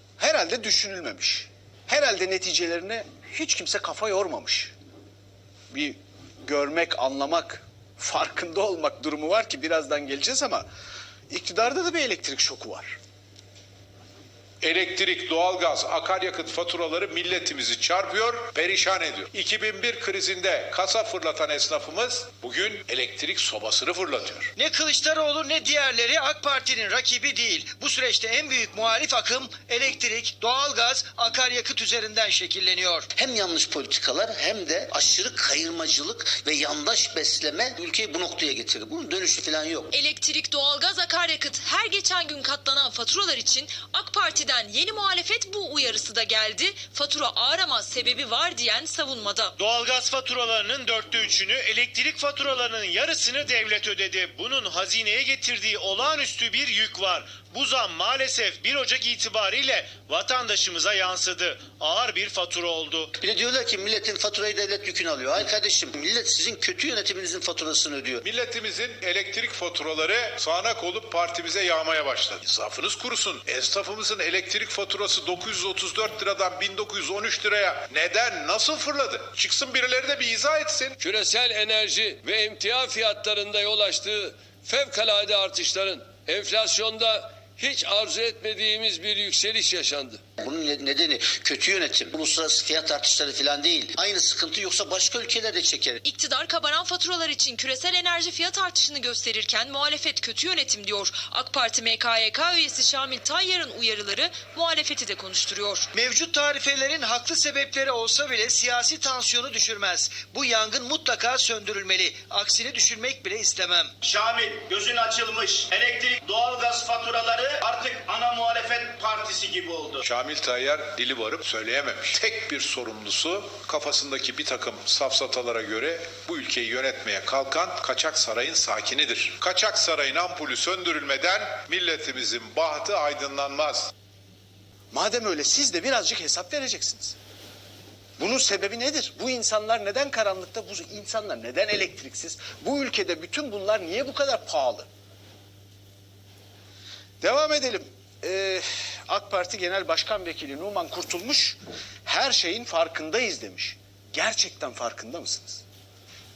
herhalde düşünülmemiş. Herhalde neticelerine hiç kimse kafa yormamış. Bir görmek, anlamak, farkında olmak durumu var ki birazdan geleceğiz ama iktidarda da bir elektrik şoku var. Elektrik, doğalgaz, akaryakıt faturaları milletimizi çarpıyor, perişan ediyor. 2001 krizinde kasa fırlatan esnafımız bugün elektrik sobasını fırlatıyor. Ne Kılıçdaroğlu ne diğerleri AK Parti'nin rakibi değil. Bu süreçte en büyük muhalif akım elektrik, doğalgaz, akaryakıt üzerinden şekilleniyor. Hem yanlış politikalar hem de aşırı kayırmacılık ve yandaş besleme ülkeyi bu noktaya getirdi. Bunun dönüşü falan yok. Elektrik, doğalgaz, akaryakıt her geçen gün katlanan faturalar için AK Parti'den yeni muhalefet bu uyarısı da geldi. Fatura ağıramaz sebebi var diyen savunmada. Doğalgaz faturalarının dörtte üçünü, elektrik faturalarının yarısını devlet ödedi. Bunun hazineye getirdiği olağanüstü bir yük var. Bu zam maalesef 1 Ocak itibariyle vatandaşımıza yansıdı. Ağır bir fatura oldu. Bir de diyorlar ki milletin faturayı devlet yükünü alıyor. Hayır kardeşim millet sizin kötü yönetiminizin faturasını ödüyor. Milletimizin elektrik faturaları sağanak olup partimize yağmaya başladı. İnsafınız kurusun. Esnafımızın elektrik faturası 934 liradan 1913 liraya neden, nasıl fırladı? Çıksın birileri de bir izah etsin. küresel enerji ve emtia fiyatlarında yol açtığı fevkalade artışların enflasyonda hiç arzu etmediğimiz bir yükseliş yaşandı. Bunun ne- nedeni kötü yönetim. Uluslararası fiyat artışları falan değil. Aynı sıkıntı yoksa başka ülkelerde çeker. İktidar kabaran faturalar için küresel enerji fiyat artışını gösterirken muhalefet kötü yönetim diyor. AK Parti MKYK üyesi Şamil Tayyar'ın uyarıları muhalefeti de konuşturuyor. Mevcut tarifelerin haklı sebepleri olsa bile siyasi tansiyonu düşürmez. Bu yangın mutlaka söndürülmeli. Aksini düşünmek bile istemem. Şamil gözün açılmış. Elektrik, doğalgaz faturaları partisi gibi oldu. Şamil Tayyar dili varıp söyleyememiş. Tek bir sorumlusu kafasındaki bir takım safsatalara göre bu ülkeyi yönetmeye kalkan Kaçak Saray'ın sakinidir. Kaçak Saray'ın ampulü söndürülmeden milletimizin bahtı aydınlanmaz. Madem öyle siz de birazcık hesap vereceksiniz. Bunun sebebi nedir? Bu insanlar neden karanlıkta? Bu insanlar neden elektriksiz? Bu ülkede bütün bunlar niye bu kadar pahalı? Devam edelim. Ee, AK Parti Genel Başkan Vekili Numan Kurtulmuş her şeyin farkındayız demiş. Gerçekten farkında mısınız?